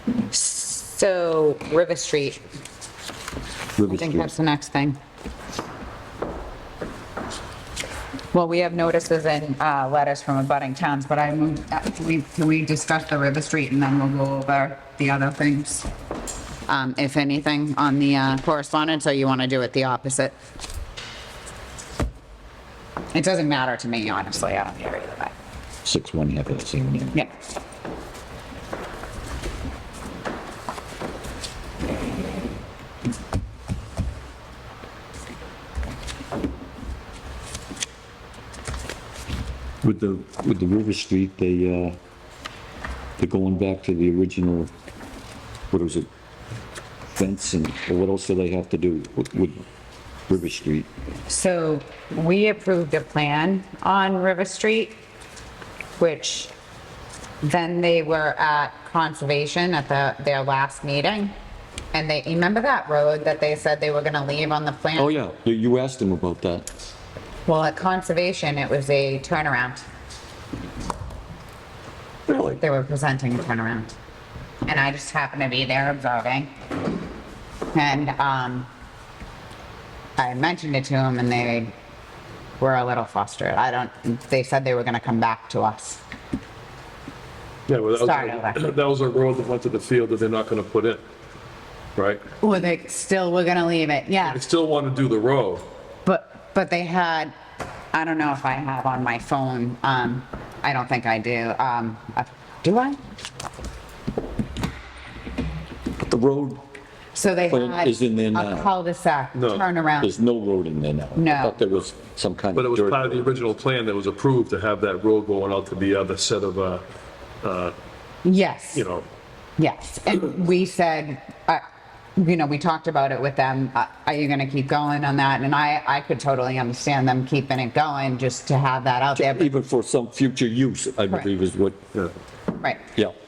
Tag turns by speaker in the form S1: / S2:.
S1: so River Street, I think that's the next thing. Well, we have notices and uh, letters from abutting towns, but I moved, uh, can we, can we discuss the River Street and then we'll go over the other things? Um, if anything, on the uh, correspondence, or you want to do it the opposite? It doesn't matter to me, honestly, I don't care either way.
S2: Six, one, half, that's the same.
S1: Yeah.
S2: With the, with the River Street, they, uh, they're going back to the original, what was it? Fence and, or what else do they have to do with, with River Street?
S1: So we approved a plan on River Street, which then they were at conservation at the, their last meeting. And they, you remember that road that they said they were gonna leave on the plan?
S2: Oh, yeah, you- you asked them about that.
S1: Well, at conservation, it was a turnaround.
S2: Really?
S1: They were presenting a turnaround. And I just happened to be there observing. And, um, I mentioned it to them and they were a little flustered. I don't, they said they were gonna come back to us.
S3: Yeah, well,
S1: Start
S3: that
S1: over.
S3: was, that was a road that went to the field that they're not gonna put in, right?
S1: Well, they still were gonna leave it, yeah.
S3: They still wanna do the road.
S1: But, but they had, I don't know if I have on my phone, um, I don't think I do, um, uh, do I?
S2: But the road,
S1: So they
S2: But it
S1: had
S2: is in there
S1: a
S2: now.
S1: cul-de-sac
S3: No.
S2: there's
S1: turnaround.
S2: no road in there now.
S1: No.
S2: I thought there was some kind of
S3: But it was
S2: dirt.
S3: part of the original plan that was approved to have that road going out to the other set of, uh, uh,
S1: Yes,
S3: you know,
S1: yes. And we said, uh, you know, we talked about it with them, uh, are you gonna keep going on that? And I, I could totally understand them keeping it going just to have that out there. but-
S2: Even for some future use, I
S1: Correct.
S2: believe is what,
S3: yeah.
S1: Right.
S2: yeah.